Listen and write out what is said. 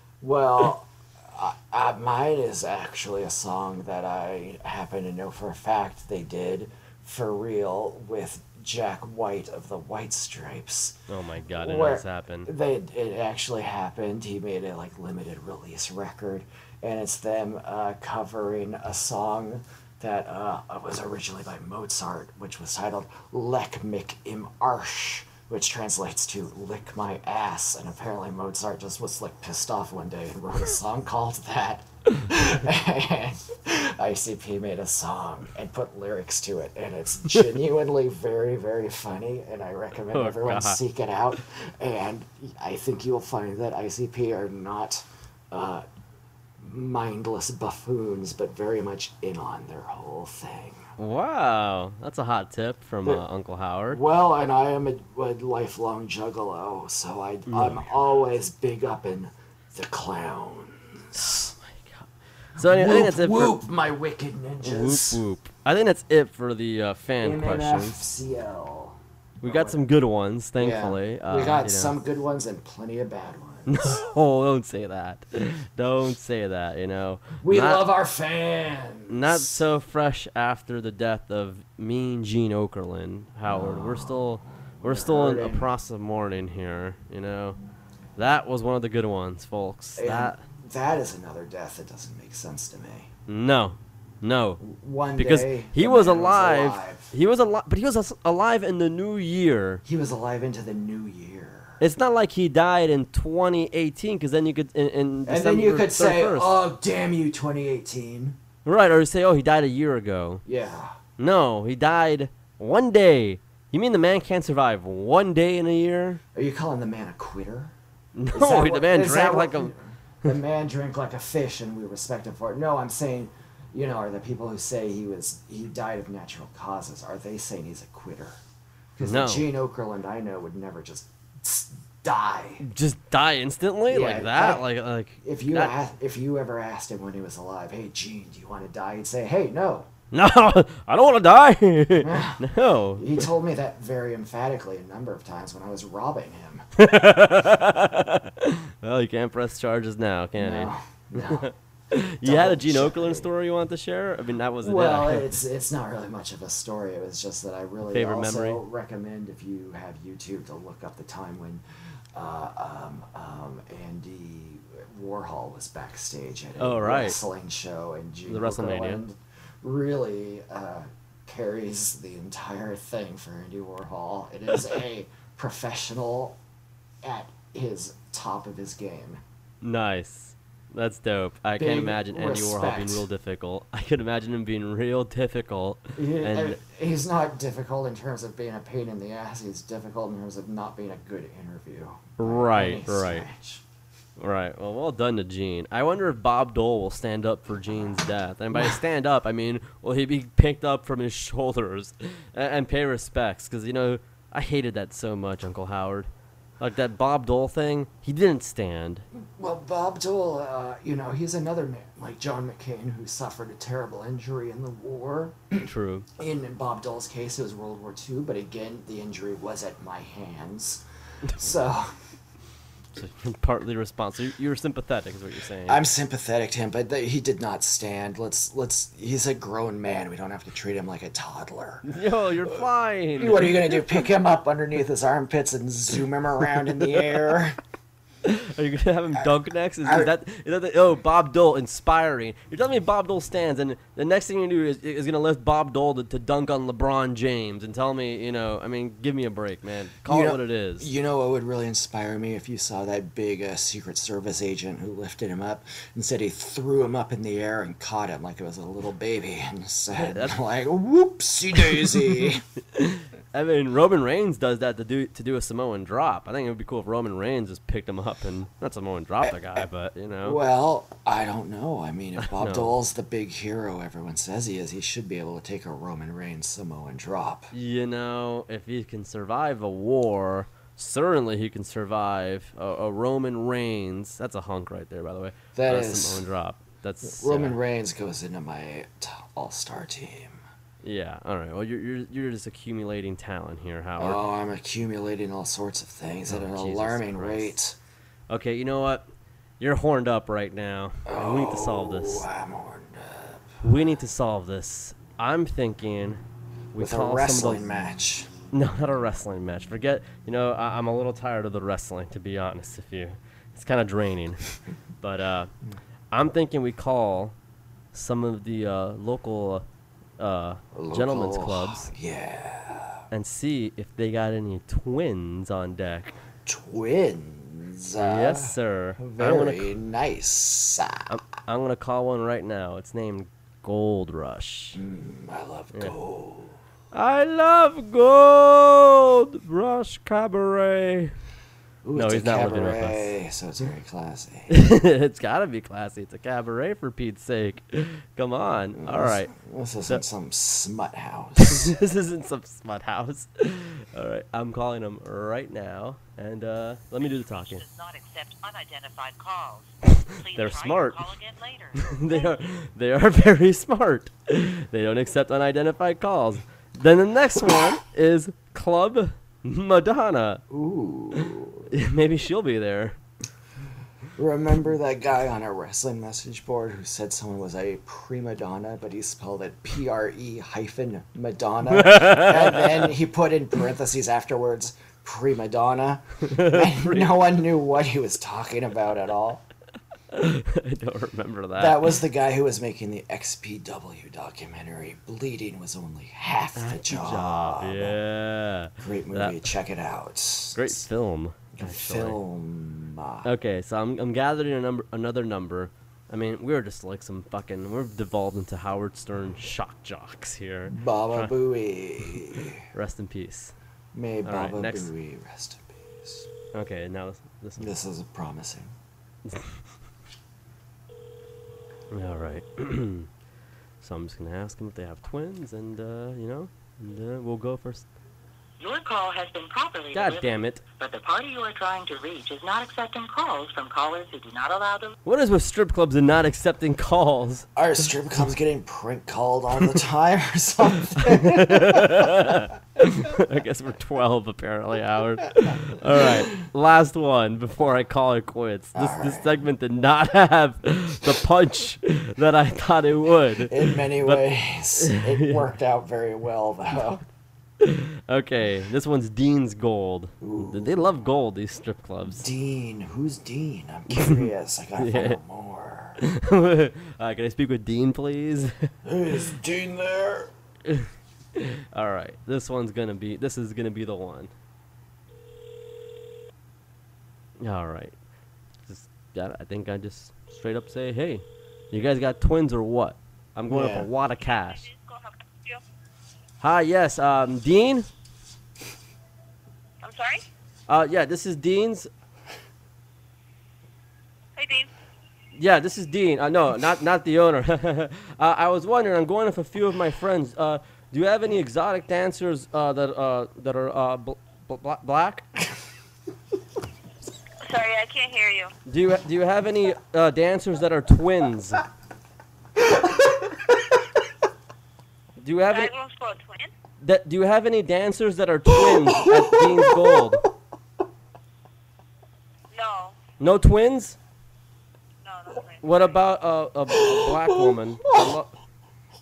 well, I, I, mine is actually a song that I happen to know for a fact they did for real with Jack White of the White Stripes. Oh my God, I know Where this happened. They, it actually happened. He made a like limited release record, and it's them uh, covering a song that uh, was originally by Mozart, which was titled "Leck mich im Arsch," which translates to "Lick my ass." And apparently Mozart just was like pissed off one day and wrote a song called that. and ICP made a song and put lyrics to it, and it's genuinely very, very funny. And I recommend Oh, everyone God. seek it out. And I think you'll find that ICP are not uh, mindless buffoons, but very much in on their whole thing. Wow, that's a hot tip from uh, Uncle Howard. Well, and I am a, a lifelong juggalo, so I, Mm. I'm always big up in the clowns. So anyway, I think that's it Whoop, for whoop, my wicked whoop ninjas. whoop. I think that's it for the uh, fan questions. MNFCL. We got some good ones, Yeah. thankfully. Uh, we got you know. some good ones and plenty of bad ones. Oh, don't say that. Don't say that. You know. we Not- love our fans. not so fresh after the death of Mean Gene Okerlund, Howard. we're still we're still in a hurting. process of mourning here, you know. That was one of the good ones, folks. And That that is another death that doesn't make sense to me. no. No. One Because day he the was man alive. He was alive, but he was as- alive in the new year. He was alive into the new year. It's not like he died in 2018 cuz then you could in, in and then you December could say, 31st. "Oh, damn you, 2018." Right, or you say, "Oh, he died a year ago." Yeah. No, he died one day. You mean the man can't survive one day in a year? Are you calling the man a quitter? No, Is that the what- man is drank that like a. what- The man drank like a fish, and we respect him for it. No, I'm saying, you know, are the people who say he was he died of natural causes? Are they saying he's a quitter? Because No. Gene Okerlund I know would never just s- die. Just die instantly Yeah, like that, that- like like. If you that- ask, if you ever asked him when he was alive, hey Gene, do you want to die? He'd say, hey, no. no, I don't want to die. no, He told me that very emphatically a number of times when I was robbing him. well, you can't press charges now, can No, no. you? You had a Double Gene Okerlund jeopardy. story you want to share? I mean, that was Well, it. it's it's not really much of a story. It was just that I really Favorite also memory? recommend if you have YouTube to look up the time when uh, um, um, Andy Warhol was backstage at a Oh, right. wrestling show, and Gene The WrestleMania. Okerlund really uh, carries the entire thing for Andy Warhol. It is a professional at his top of his game. nice. That's dope. I Big can't imagine Andy Warhol being respect. real difficult. I could imagine him being real difficult. He- and he's not difficult in terms of being a pain in the ass. He's difficult in terms of not being a good interview. by Right, any right. stretch. Right. Well, well done to Gene. I wonder if Bob Dole will stand up for Gene's death. And by stand up, I mean will he be picked up from his shoulders and, and pay respects? Because you know I hated that so much, Uncle Howard. Like that Bob Dole thing. He didn't stand. Well, Bob Dole, uh, you know, he's another man like John McCain who suffered a terrible injury in the war. True. In Bob Dole's case, it was World War II, but again, the injury was at my hands. So So you're partly responsible. You- You're sympathetic, is what you're saying. I'm sympathetic to him, but th- he did not stand. Let's let's. He's a grown man. We don't have to treat him like a toddler. Yo, you're fine. What are you gonna do? Pick him up underneath his armpits and zoom him around in the air? Are you gonna have him dunk next? Is, is that is that the, oh Bob Dole inspiring? You're telling me Bob Dole stands, and the next thing you do is is gonna lift Bob Dole to, to dunk on LeBron James and tell me you know I mean give me a break, man. Call You it know- what it is. You know what would really inspire me if you saw that big uh, Secret Service agent who lifted him up and said he threw him up in the air and caught him like it was a little baby and said, like, whoopsie daisy. I mean Roman Reigns does that to do to do a Samoan drop. I think it would be cool if Roman Reigns just picked him up and not Samoan drop the guy, but you know. well, I don't know. I mean, if Bob No. Dole's the big hero everyone says he is, he should be able to take a Roman Reigns Samoan drop. You know, if he can survive a war, certainly he can survive a, a Roman Reigns. That's a hunk right there, by the way. That That is is- Samoan drop. That's Roman yeah. Reigns goes into my t- all star team. Yeah. All right. Well, you're you're, you're just accumulating talent here, Howard. Oh, I'm accumulating all sorts of things at Oh, an Jesus alarming Christ. rate. Oh. Okay. You know what? You're horned up right now. and we need to solve this. Oh, I'm horned up. We need to solve this. I'm thinking we with call a some wrestling of the match. No, not a wrestling match. Forget, you know, I, I'm a little tired of the wrestling, to be honest with you. It's kind of draining. but uh, I'm thinking we call some of the uh, local uh, gentlemen's Local- clubs Oh, Yeah. and see if they got any twins on deck. Twins. uh, yes, sir. I'm Very gonna, c- nice. Ah, I'm, I'm gonna call one right now. It's named Gold Rush. I love gold. I love Gold Rush Cabaret. Ooh, No, it's he's a not living with us. cabaret, so it's very classy. it's gotta be classy. It's a cabaret for Pete's sake. Come on. All right. This isn't some smut house. This isn't some smut house. All right. I'm calling him right now, and uh, let me do the talking. does not accept unidentified calls. Please They're try your smart. Call again later. They are they are very smart. They don't accept unidentified calls. Then the next one is Club Madonna. Ooh. Maybe she'll be there. Remember that guy on our wrestling message board who said someone was a prima donna, but he spelled it P R E hyphen Madonna? and then he put in parentheses afterwards, prima donna. And no one knew what he was talking about at all. I don't remember that. That was the guy who was making the XPW documentary. Bleeding was only half the job. yeah. Great movie. That- Check it out. Great film. actually. film. uh, Okay, so I'm, I'm gathering a number, another number. I mean, we're just like some fucking. We're devolved into Howard Stern shock jocks here. Baba Booey. Rest in peace. May All right, Baba next. Booey rest in peace. Okay, now this, this one. This is promising. All right. so I'm just gonna ask them if they have twins, and uh, you know, and, uh, we'll go first. Your call has been properly God delivered, damn it! but the party you are trying to reach is not accepting calls from callers who do not allow them. What is with strip clubs and not accepting calls? Our strip club's getting prank called all the time or something. I guess we're 12 apparently, Howard. All right, last one before I call it quits. This this segment did not have the punch that I thought it would. In many ways, it worked out very well though. Okay, this one's Dean's Gold. They love gold, these strip clubs. Dean, who's Dean? I'm curious. I gotta find out more. uh, can I speak with Dean, please? Is Dean there? All right, this one's gonna be. This is gonna be the one. All right, just got. I think I just straight up say, "Hey, you guys got twins or what?" I'm going up Yeah. a lot of cash. Hi, yes, um, Dean. I'm sorry? Uh, yeah, this is Dean's. Hey, Dean. Yeah, this is Dean. Uh, no, not not the owner. uh, I was wondering. I'm going with a few of my friends. Uh, do you have any exotic dancers uh, that uh, that are uh, bl- bl- bla- black? Sorry, I can't hear you. Do you do you have any uh, dancers that are twins? do you have any Everyone's for a twin? that, do you have any dancers that are twins at Dean's Gold? No. No twins? No, no twin. What about uh, a, a black woman? I lo-